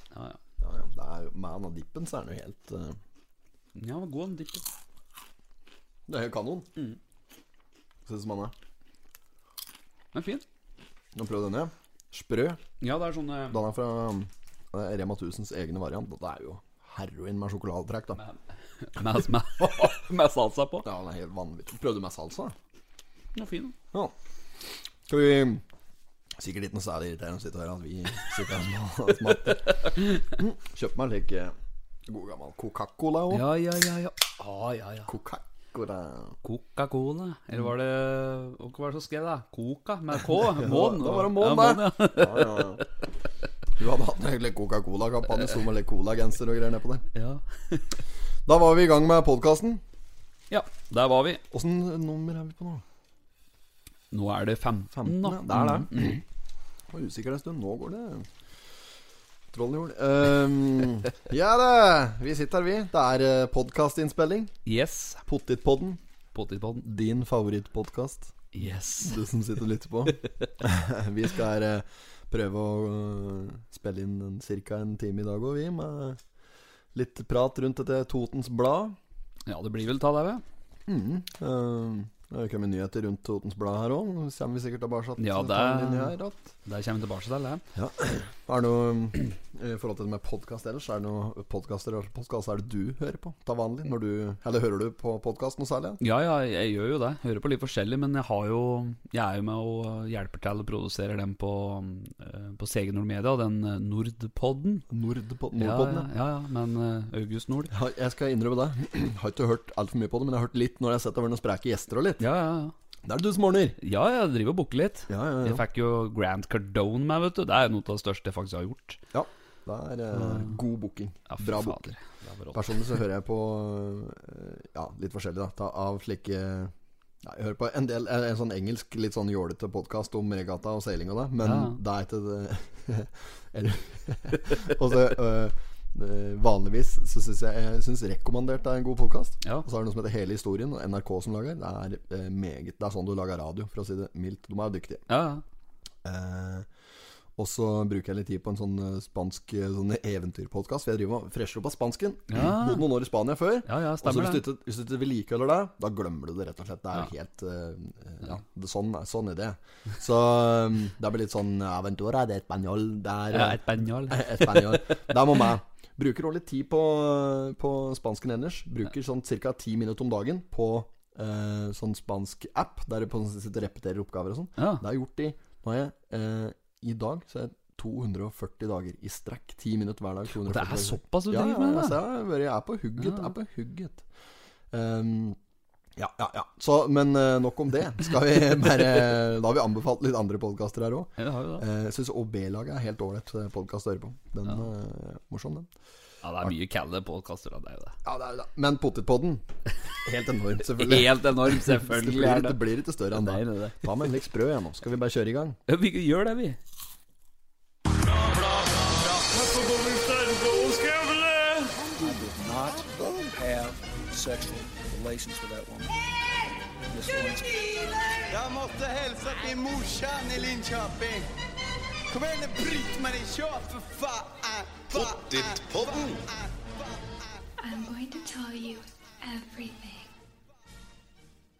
Ja, ja. Ja, ja. Det er, jo- med anadippen så er den jo helt eh, Ja, var god den dippen. Det er jo kanon. Mm. Syns man er. Den er fin. Nå prøv denne. Sprø. Ja, det er sånn eh, Den er fra eh, Rema 1000s egne variant. og Det er jo heroin med sjokoladetrekk, da. med, med, med salsa på. Ja, den er helt vanvittig. Prøvde du med salsa? Den var fin. Ja. Skal vi um, Sikkert litt noe særlig irriterende å sitte her at vi sitter her og smatter. Mm, Kjøp meg litt eh, god gammel Coca-Cola òg. Ja, ja, ja. ja. Ah, ja, ja. Coca-Cola. Coca-Cola. Eller var det Hva var det som skrev det? Coca med K? Ja, Mån? det var det mån, ja, det. ja. Ja, ja, ja. Du hadde hatt en litt Coca-Cola-kampanje, sto med litt Cola-genser og greier nedpå der. Ja. Da var vi i gang med podkasten. ja, der var vi. Åssen nummer er vi på nå? Nå er det 15, 15, ja. da. Mm. Det er det. Jeg var usikker en stund. Nå går det troll i jord. Ehm, ja da, vi sitter her, vi. Det er podkastinnspilling. Yes. Pottitpodden. Potetpodden. Din favorittpodkast, Yes. du som sitter og lytter på. vi skal eh, prøve å eh, spille inn ca. en time i dag òg, vi. Med litt prat rundt dette Totens Blad. Ja, det blir vel ta deg ved. Mm. Uh, det har kommet nyheter rundt Totens Blad her òg. Kommer vi sikkert tilbake til Ja, den det- linja her, at Der kommer vi tilbake til det. Ja. Er det noe I forhold til det med podkast ellers, er det noe podkaster eller podkast er det du hører på? Ta vanlig når du Eller hører du på podkast noe særlig? Ja, ja, jeg gjør jo det. Hører på litt forskjellig, men jeg har jo Jeg er jo med og hjelper til og produserer den på, eh, på CG Nord Media, den eh, Nordpodden. Nordpod Ja, ja, Nordpodden, ja. ja, ja, men eh, August Nord. Ja, Jeg skal innrømme det. Jeg har ikke hørt altfor mye på det, men jeg har hørt litt når jeg har sett over noen spreke gjester og litt. Ja, ja, ja. Det er det du som ordner! Ja, jeg driver og booker litt. Ja, ja, Jeg ja. fikk jo Grand Cardone med, vet du. Det er noe av det største jeg faktisk har gjort. ja. Det er eh, god booking. Ja, fy Bra fader. booking. Det er bra. Personlig så hører jeg på eh, Ja, litt forskjellig, da. Ta av slike ja, jeg hører på en del eh, En sånn engelsk, litt sånn jålete podkast om regatta og seiling og det, men Ja. det er ikke det Eller Og så eh, eh, Vanligvis så syns jeg, jeg synes Rekommandert er en god podkast. Ja. Og så er det noe som heter Hele historien, og NRK som lager. Det er eh, meget Det er sånn du lager radio, for å si det mildt. De er jo dyktige. Ja, Eh, og så bruker jeg litt tid på en sånn eh, spansk eh, sånn eventyrpodkast. For jeg driver og fresher opp av spansken. Ja. Bodde noen år i Spania før. ja, ja, Og så stemmer hvis, du det. ikke- hvis du ikke vedlikeholder det, da glemmer du det rett og slett. Det er jo helt eh, eh, Ja, det, sånn, er- sånn er det. Så um, det blir litt sånn Aventura de español. Det er Ja, eh, et banjal. español. Der må meg. Bruker også litt tid på, eh, på spansken ellers. Bruker sånn ca. ti minutter om dagen på eh, sånn spansk app, der du på- sitter og repeterer oppgaver og sånn. Ja. Det har jeg gjort i Nå har jeg eh, I dag så er jeg 240 dager i strekk. 10 minutter hver dag. 240 Det er såpass du ja, ja, driver med altså, det? jeg, har vært- jeg er på hugget. Ja. Jeg er på hugget. Ehm, ja, ja, ja. Så, men eh, nok om det. Skal vi bare Da har vi anbefalt litt andre podkaster her òg. Ja, det har jo det. Jeg syns OB-laget er helt ålreit podkast å høre på. Den eh, er morsom, den. Ja, det er mye kalde podkaster av deg, det. Ja, det er jo det. Men Pottitpodden Helt enorm, selvfølgelig. Helt enormt, Det selvfølgelig blir, er det. det blir ikke større enn Nei, det. nei, nei. Ta med en litt sprø igjen nå. Skal vi bare kjøre i gang? Ja, Vi gjør det, vi. not have sexual relations with that woman. Miss Lewinsky. Jeg måtte hilse til morsan i Linköping. Kom igjen, Britt-Marie, kjør, for faen! Pottitpodden! I'm going to tell you everything.